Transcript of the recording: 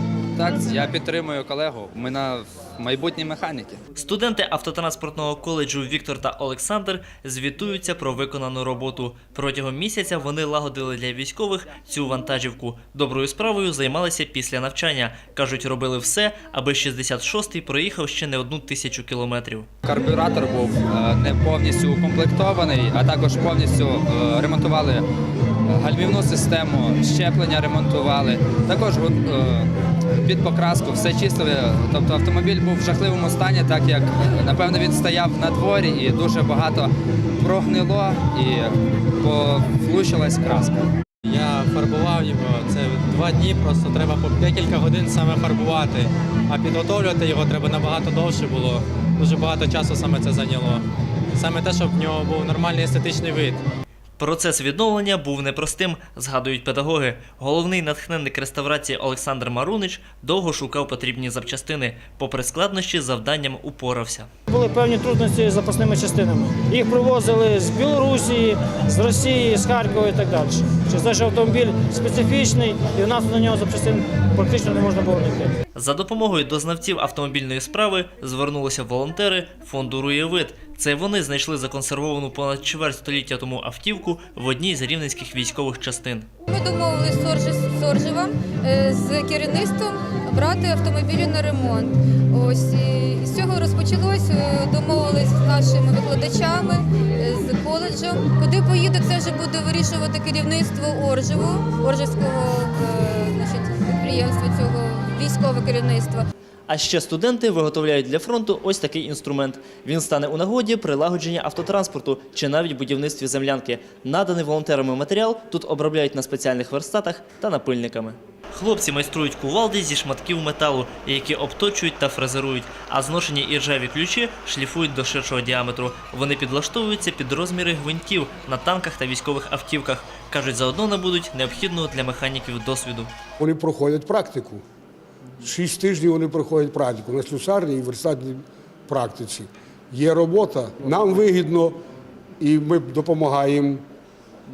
Так, я підтримую колегу. Ми на майбутні механіки. Студенти автотранспортного коледжу Віктор та Олександр звітуються про виконану роботу. Протягом місяця вони лагодили для військових цю вантажівку. Доброю справою займалися після навчання. кажуть, робили все, аби 66-й проїхав ще не одну тисячу кілометрів. Карбюратор був е, не повністю укомплектований, а також повністю е, ремонтували гальмівну систему, щеплення ремонтували. Також е, під покраску все чистили. Тобто автомобіль був в жахливому стані, так як напевно він стояв на дворі і дуже багато прогнило і повлучилась краска. Я фарбував його. Це два дні, просто треба по декілька годин саме фарбувати. А підготовлювати його треба набагато довше було. Дуже багато часу саме це зайняло. Саме те, щоб в нього був нормальний естетичний вид. Процес відновлення був непростим, згадують педагоги. Головний натхненник реставрації Олександр Марунич довго шукав потрібні запчастини. Попри складнощі, завданням упорався. Були певні трудності з запасними частинами. Їх привозили з Білорусі, з Росії, з Харкова і так далі. Через те, що автомобіль специфічний, і у нас на нього запчастин практично не можна було знайти. За допомогою до знавців автомобільної справи звернулися волонтери фонду Руєвид. Це вони знайшли законсервовану понад чверть століття тому автівку в одній з рівненських військових частин. Ми домовилися з Соржевом е, з керівництвом брати автомобілі на ремонт. Ось і з цього розпочалось. е, Домовились з нашими викладачами е, з коледжем. Куди поїде, це вже буде вирішувати керівництво Оржеву, Оржевського значить, підприємства цього військове керівництво. А ще студенти виготовляють для фронту ось такий інструмент. Він стане у нагоді при лагодженні автотранспорту чи навіть будівництві землянки. Наданий волонтерами матеріал тут обробляють на спеціальних верстатах та напильниками. Хлопці майструють кувалди зі шматків металу, які обточують та фрезерують, а зношені іржаві ключі шліфують до ширшого діаметру. Вони підлаштовуються під розміри гвинтів на танках та військових автівках. Кажуть, заодно набудуть необхідного для механіків досвіду. Вони проходять практику. Шість тижнів вони проходять практику на слюсарній і верстатній практиці. Є робота, нам вигідно, і ми допомагаємо.